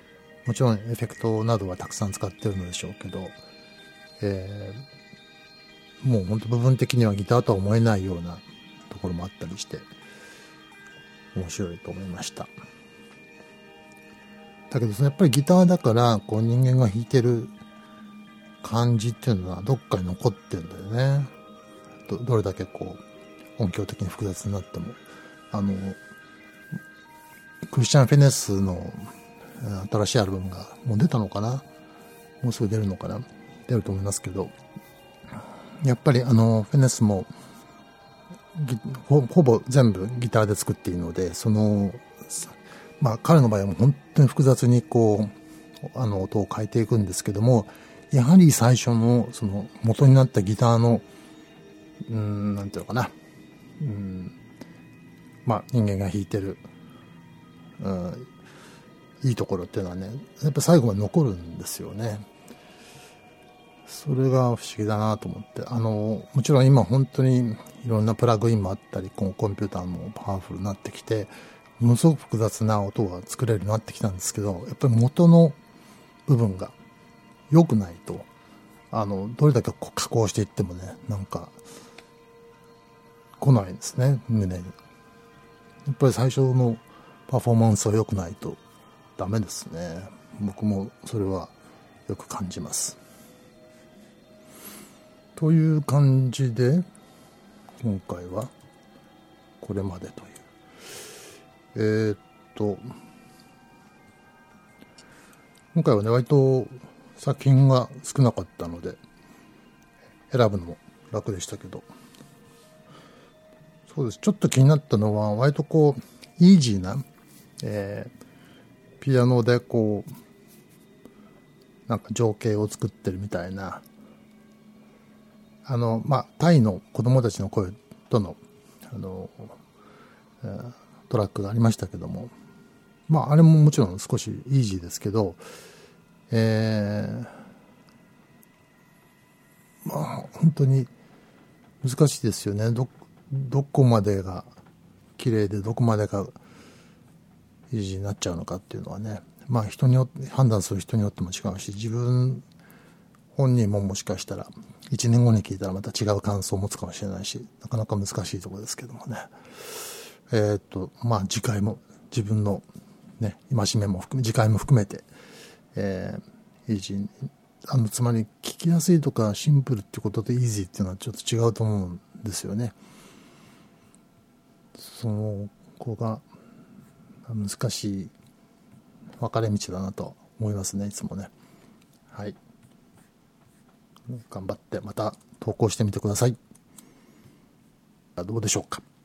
もちろんエフェクトなどはたくさん使ってるのでしょうけど、えー、もうほんと部分的にはギターとは思えないようなところもあったりして、面白いと思いました。だけど、やっぱりギターだから、こう人間が弾いてる感じっていうのはどっかに残ってるんだよね。どどれだけこう、音響的に複雑になっても。あの、クリスチャン・フェネスの新しいアルバムがもう出たのかな？もうすぐ出るのかな？出ると思いますけど、やっぱりあの、フェネスもほほぼ全部ギターで作っているので、その、まあ彼の場合は本当に複雑にこう、あの音を変えていくんですけども、やはり最初のその元になったギターの、うん、なんていうのかな、うん、まあ人間が弾いてる、うん、いいところっていうのはね、やっぱ最後まで残るんですよね。それが不思議だなと思って、あの、もちろん今本当にいろんなプラグインもあったり、このコンピューターもパワフルになってきて、ものすごく複雑な音が作れるようになってきたんですけど、やっぱり元の部分が良くないと、あの、どれだけ加工していってもね、なんか、来ないんですね、胸に。やっぱり最初のパフォーマンスは良くないとダメですね。僕もそれはよく感じます。という感じで、今回はこれまでという。えー、っと、今回はね、割と作品が少なかったので、選ぶのも楽でしたけど、そうです。ちょっと気になったのは、割とこう、イージーな、えー、ピアノでこう、なんか情景を作ってるみたいな、あの、まあ、タイの子供たちの声との、あの、トラックがありましたけども、まあ、あれももちろん少しイージーですけど、えー、まあ、本当に難しいですよね。ど、どこまでが綺麗でどこまでがイージーになっちゃうのかっていうのはね、まあ人によって、判断する人によっても違うし、自分本人ももしかしたら1年後に聞いたらまた違う感想を持つかもしれないし、なかなか難しいところですけどもね。えー、っと、まあ次回も自分のね、戒めも含め、次回も含めて、えー、イージーあの、つまり聞きやすいとかシンプルってことでイージーっていうのはちょっと違うと思うんですよね。その子が難しい分かれ道だなと思いますね、いつもね。はい。頑張ってまた投稿してみてください。どうでしょうか。